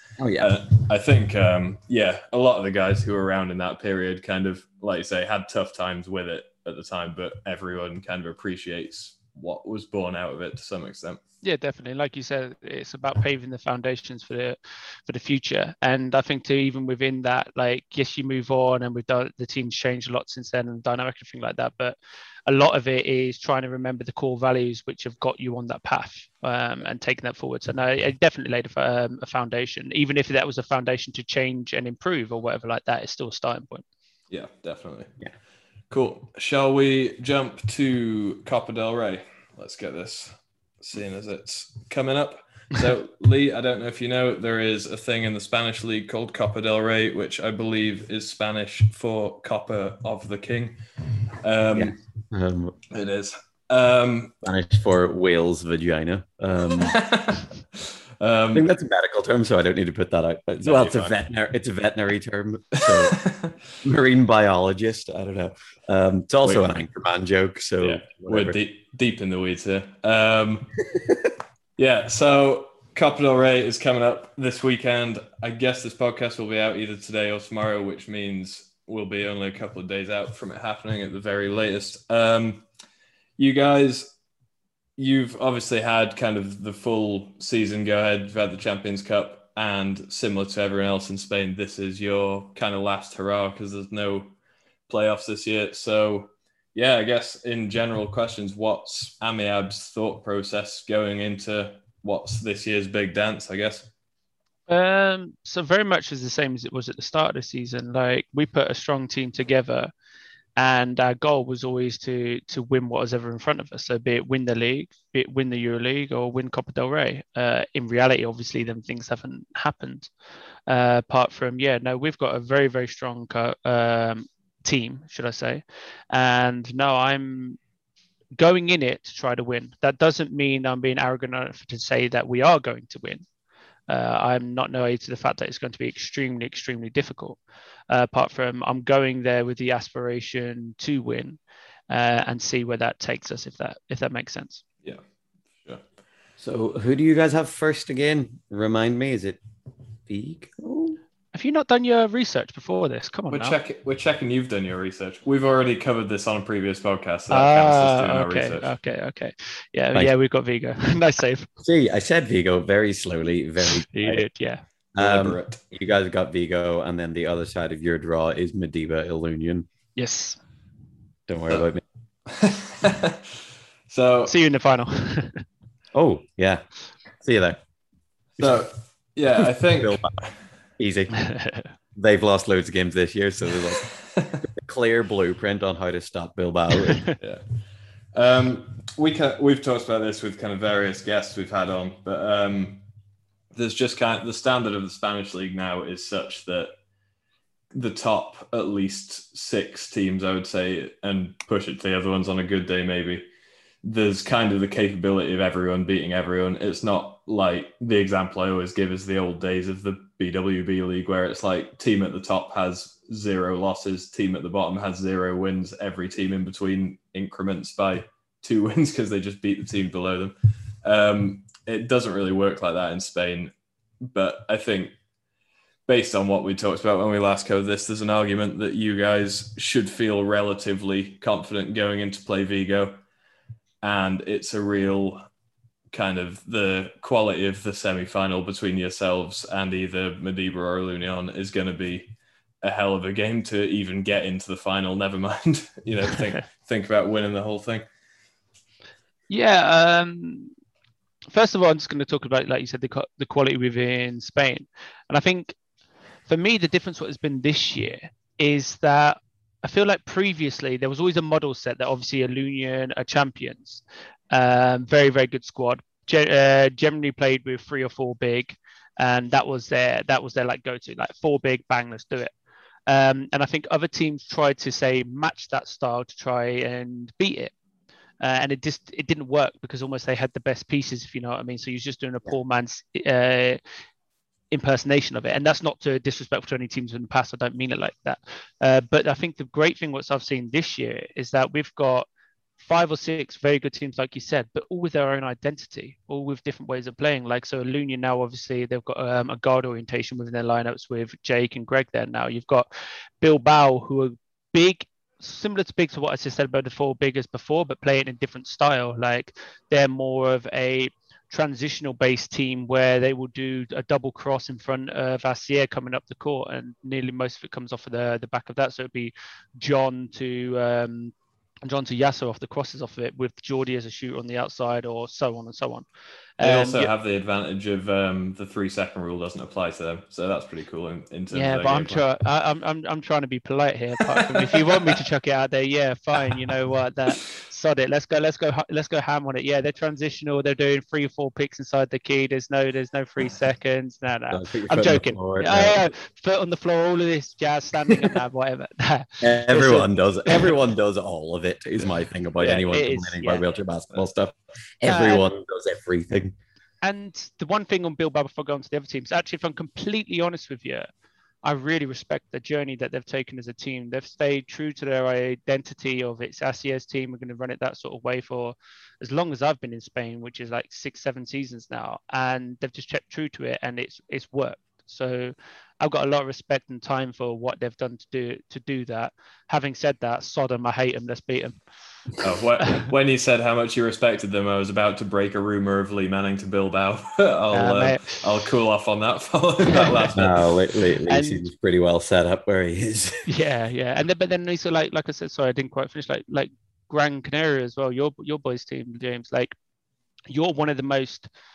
Oh yeah, uh, I think um, yeah, a lot of the guys who were around in that period kind of like you say had tough times with it at the time, but everyone kind of appreciates what was born out of it to some extent. Yeah, definitely. Like you said, it's about paving the foundations for the for the future. And I think to even within that, like yes, you move on, and we've done the team's changed a lot since then, and dynamic everything like that. But a lot of it is trying to remember the core values which have got you on that path um, and taking that forward. So no, it definitely laid a, um, a, foundation. Even if that was a foundation to change and improve or whatever like that, it's still a starting point. Yeah, definitely. Yeah. Cool. Shall we jump to Copa del Rey? Let's get this, seeing as it's coming up. So, Lee, I don't know if you know, there is a thing in the Spanish league called Copa del Rey, which I believe is Spanish for Copa of the King. Um, yeah. um, it is. Um, Spanish for whale's vagina. Um, I think that's a medical term, so I don't need to put that out. Well, it's a veterinary, it's a veterinary term. So marine biologist. I don't know. Um, it's also Wait, an Anchorman joke. So yeah, we're deep, deep in the weeds here. Um, yeah. So Copa del Rey is coming up this weekend. I guess this podcast will be out either today or tomorrow, which means we'll be only a couple of days out from it happening at the very latest. Um, you guys you've obviously had kind of the full season go ahead. You've had the Champions Cup, and similar to everyone else in Spain, this is your kind of last hurrah because there's no playoffs this year. So, yeah, I guess in general questions, what's AMIAB's thought process going into what's this year's big dance? I guess. Um, so very much is the same as it was at the start of the season. Like we put a strong team together and our goal was always to to win what was ever in front of us. So be it win the league, be it win the Euro League, or win Copa del Rey. Uh, in reality, obviously, then things haven't happened. Uh, apart from yeah, no, we've got a very very strong um, team, should I say? And no, I'm going in it to try to win. That doesn't mean I'm being arrogant enough to say that we are going to win. Uh, I'm not naive to the fact that it's going to be extremely, extremely difficult. Uh, apart from I'm going there with the aspiration to win uh, and see where that takes us, if that if that makes sense. Yeah, sure. So, who do you guys have first again? Remind me, is it Vigo? Have you not done your research before this? Come on, we're now. checking. We're checking. You've done your research. We've already covered this on a previous podcast. So ah, okay, okay, okay. Yeah, nice. yeah, we've got Vigo. nice save. See, I said Vigo very slowly, very. you did, yeah. Um, you guys got Vigo, and then the other side of your draw is Mideba Ilunion. Yes. Don't worry about me. so see you in the final. oh yeah, see you there. So yeah, I think easy. They've lost loads of games this year, so there's like a clear blueprint on how to stop Bilbao. yeah. Um, we can, we've talked about this with kind of various guests we've had on, but um, there's just kind of the standard of the Spanish league now is such that the top at least six teams, I would say, and push it to the other ones on a good day, maybe. There's kind of the capability of everyone beating everyone. It's not like the example I always give is the old days of the BWB league where it's like team at the top has zero losses, team at the bottom has zero wins, every team in between increments by two wins because they just beat the team below them. Um, it doesn't really work like that in Spain. But I think based on what we talked about when we last covered this, there's an argument that you guys should feel relatively confident going into play Vigo. And it's a real kind of the quality of the semi final between yourselves and either Mideba or Ilunion is going to be a hell of a game to even get into the final. Never mind, you know, think think about winning the whole thing. Yeah, um, first of all, I'm just going to talk about, like you said, the, the quality within Spain. And I think for me, the difference what has been this year is that I feel like previously there was always a model set that obviously Ilunion are champions. Um, very, very good squad. Ge- uh, generally played with three or four big, and that was their that was their like go to like four big bang, let's do it. Um, and I think other teams tried to say match that style to try and beat it. Uh, and it just it didn't work because almost they had the best pieces, if you know what I mean. So you're just doing a poor man's uh, impersonation of it, and that's not to disrespectful to any teams in the past. I don't mean it like that. Uh, but I think the great thing what I've seen this year is that we've got five or six very good teams, like you said, but all with their own identity, all with different ways of playing. Like so, Aluna now obviously they've got um, a guard orientation within their lineups with Jake and Greg there now. You've got Bill Bilbao who are big similar to big to what I just said about the four biggest before, but play it in a different style. Like they're more of a transitional based team where they will do a double cross in front of Asier coming up the court, and nearly most of it comes off of the the back of that. So it'd be John to um, John to Yasso off the crosses off of it with Jordi as a shooter on the outside, or so on and so on. They Um, also yeah- have the advantage of um, the three second rule doesn't apply to them, so that's pretty cool in, in terms Yeah, of but I'm trying. I'm I'm I'm trying to be polite here. Apart from if you want me to chuck it out there, yeah, fine. You know what? That sod it. Let's go. Let's go. Let's go ham on it. Yeah, they're transitional. They're doing three or four picks inside the key. There's no. There's no three seconds. No, no. Don't put your I'm foot on the joking. floor, Yeah, no. yeah, yeah. Foot on the floor. All of this jazz standing and that whatever. Everyone does it. Everyone does all of it. Is my thing about Yeah, anyone it is, complaining yeah. about wheelchair basketball stuff. Yeah, and- Everyone does everything. And the one thing on Bilbao before going to the other teams, actually, if I'm completely honest with you, I really respect the journey that they've taken as a team. They've stayed true to their identity of it's Asier's team. We're going to run it that sort of way for as long as I've been in Spain, which is like six, seven seasons now, and they've just kept true to it, and it's it's worked. So I've got a lot of respect and time for what they've done to do to do that. Having said that, Sodom, I hate them. Let's beat them. Oh, wh- when you said how much you respected them, I was about to break a rumor of Lee Manning to Bilbao. I'll Uh, uh. I'll cool off on that following that last bit. No, Lee, Lee, Lee And- seems pretty well set up where he is. Yeah, yeah, and then but then also like like I said, sorry, I didn't quite finish. Like like Gran Canaria as well. Your your boys team, James. Like you're one of the most